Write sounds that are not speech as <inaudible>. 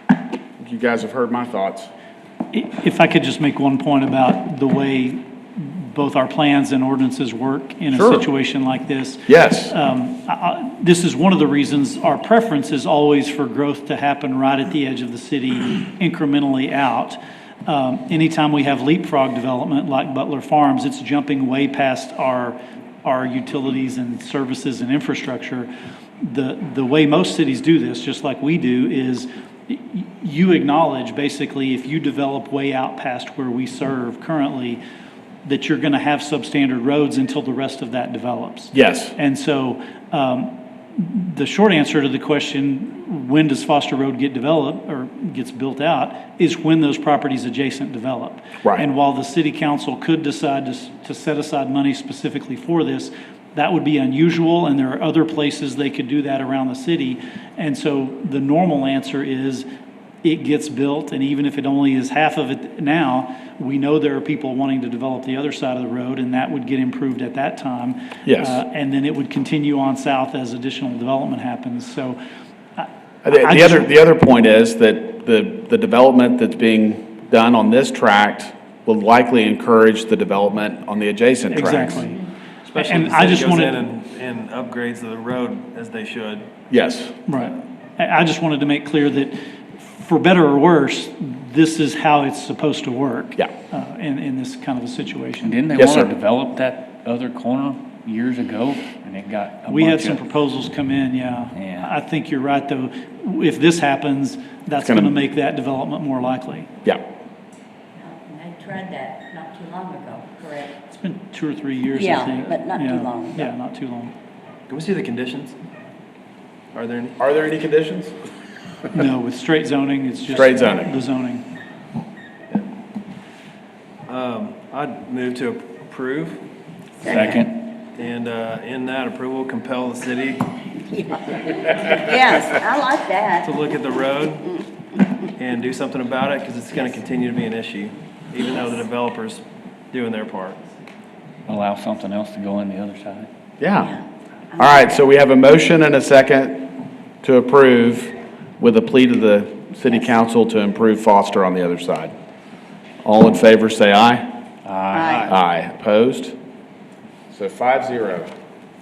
You guys have heard my thoughts. If I could just make one point about the way both our plans and ordinances work in Sure. a situation like this. Yes, Um, I- I- This is one of the reasons our preference is always for growth to happen right at the edge of the city <clears throat> incrementally out. Um, Anytime we have leapfrog development like Butler Farms, it's jumping way past our, our utilities and services and infrastructure. The, the way most cities do this, just like we do, is y- you acknowledge basically if you develop way out past where we serve currently, that you're going to have substandard roads until the rest of that develops. yes. And so um, the short answer to the question, when does Foster Road get developed or gets built out, is when those properties adjacent develop. Right. And while the city council could decide to, s- to set aside money specifically for this, that would be unusual, and there are other places they could do that around the city. And so the normal answer is, it gets built, and even if it only is half of it now, we know there are people wanting to develop the other side of the road, and that would get improved at that time. Yes. Uh, and then it would continue on south as additional development happens, so. I- The the I just- other, the other point is that the, the development that's being done on this tract will likely encourage the development on the adjacent tracts. Exactly. Especially And if the I city just goes wanted- in And and upgrades the road as they should. Yes, Right. I, I just wanted to make clear that, for better or worse, this is how it's supposed to work. Yeah. uh, In, in this kind of a situation. Didn't they Yes, want to sir. develop that other corner years ago and it got a We had bunch some of? proposals come in, yeah. Yeah. I think you're right, though. If this happens, that's gonna- going to make that development more likely. yeah. And I tried that not too long ago, correct? <laughs> It's been two or three years, I Yeah, think. but not too Yeah, long. Yeah, not too long. Can we see the conditions? Are there any? Are there any conditions? No, with straight zoning, it's just. Straight zoning. The zoning. Um, I'd move to approve Second, and, uh, in that approval compel the city Yes, I like to that. look at the road and do something about it because it's going to continue to be an issue, even though the developer's doing their part. allow something else to go in the other side. Yeah. All right, so we have a motion and a second to approve with a plea to the city council to improve Foster on the other side. All in favor, say aye. Aye. Aye. Opposed? So five zero.